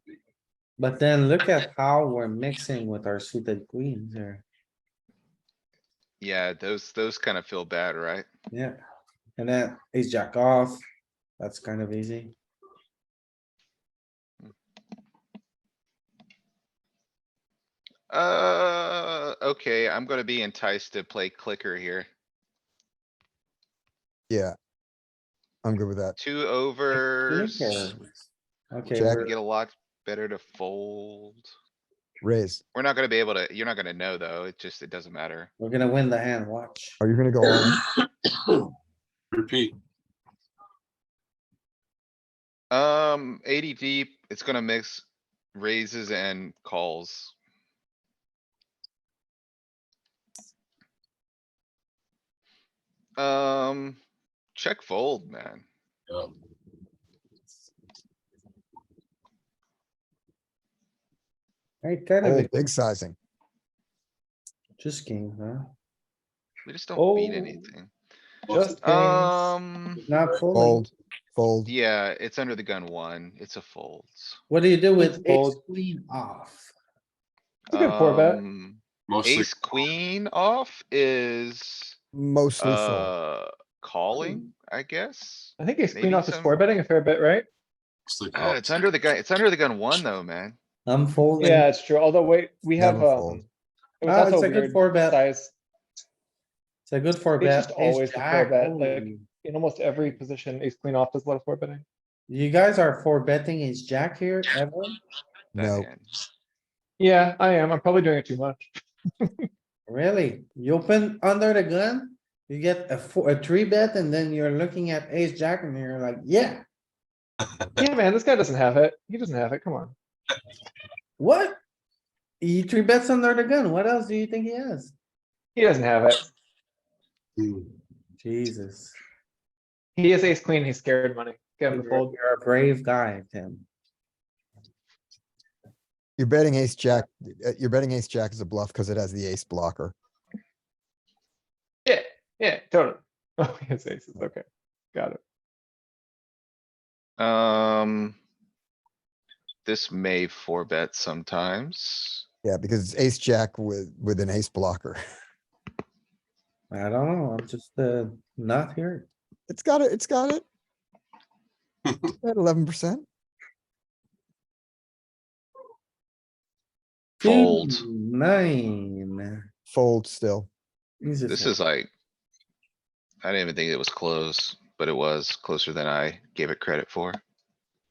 But then look at how we're mixing with our suited queens here. Yeah, those, those kind of feel bad, right? Yeah, and then ace jack off. That's kind of easy. Uh, okay, I'm gonna be enticed to play clicker here. Yeah. I'm good with that. Two overs. Clicker. Okay, Jack- we're- Get a lot better to fold. Raise. We're not gonna be able to, you're not gonna know though. It just, it doesn't matter. we're gonna win the hand, watch. Are you gonna go all in? Repeat. Um, eighty deep, it's gonna mix raises and calls. Um, check fold, man. Yeah. Right, kind Oh, of big sizing. just king, huh? We just don't beat Oh. anything. Just kings, Um, not folding. Fold, fold. yeah, it's under the gun one. It's a folds. What do you do with ace Fold. queen off? It's a good four bet. Um, Mostly, Ace queen off is, Mostly fold. uh, calling, I guess. I think ace Maybe queen off is some- four betting a fair bit, right? mostly Uh, it's calls. under the gun, it's under the gun one though, man. I'm folding. Yeah, it's true. Although wait, we have, Never fold. um. It Ah, was it's also a good weird four bet. size It's a good four It's bet. just ace always the four jack, bet, holy. like- in almost every position. Ace queen off does a lot of four betting. You guys are four betting ace jack here ever? that No, hand. Yeah, I am. I'm probably doing it too much. Really? You open under the gun? You get a four, a three bet and then you're looking at ace jack and you're like, yeah, Yeah, man, this guy doesn't have it. He doesn't have it. Come on. what? He three bets under the gun. What else do you think he has? He doesn't have it. Hmm. Jesus, He is ace queen. He's scared money. Get him to you're fold. you're a brave guy, Tim. You're betting ace jack, uh, you're betting ace jack is a bluff because it has the ace blocker. Yeah, yeah, totally. Oh, he has aces. Okay, got it. Um. This may four bet sometimes. Yeah, because it's ace jack with, with an ace blocker. I don't know, I'm just, uh, not here. It's got it, it's got it. At eleven percent. Fold. Two, Nine. Fold still. He's a This fool. is like. I didn't even think it was close, but it was closer than I gave it credit for.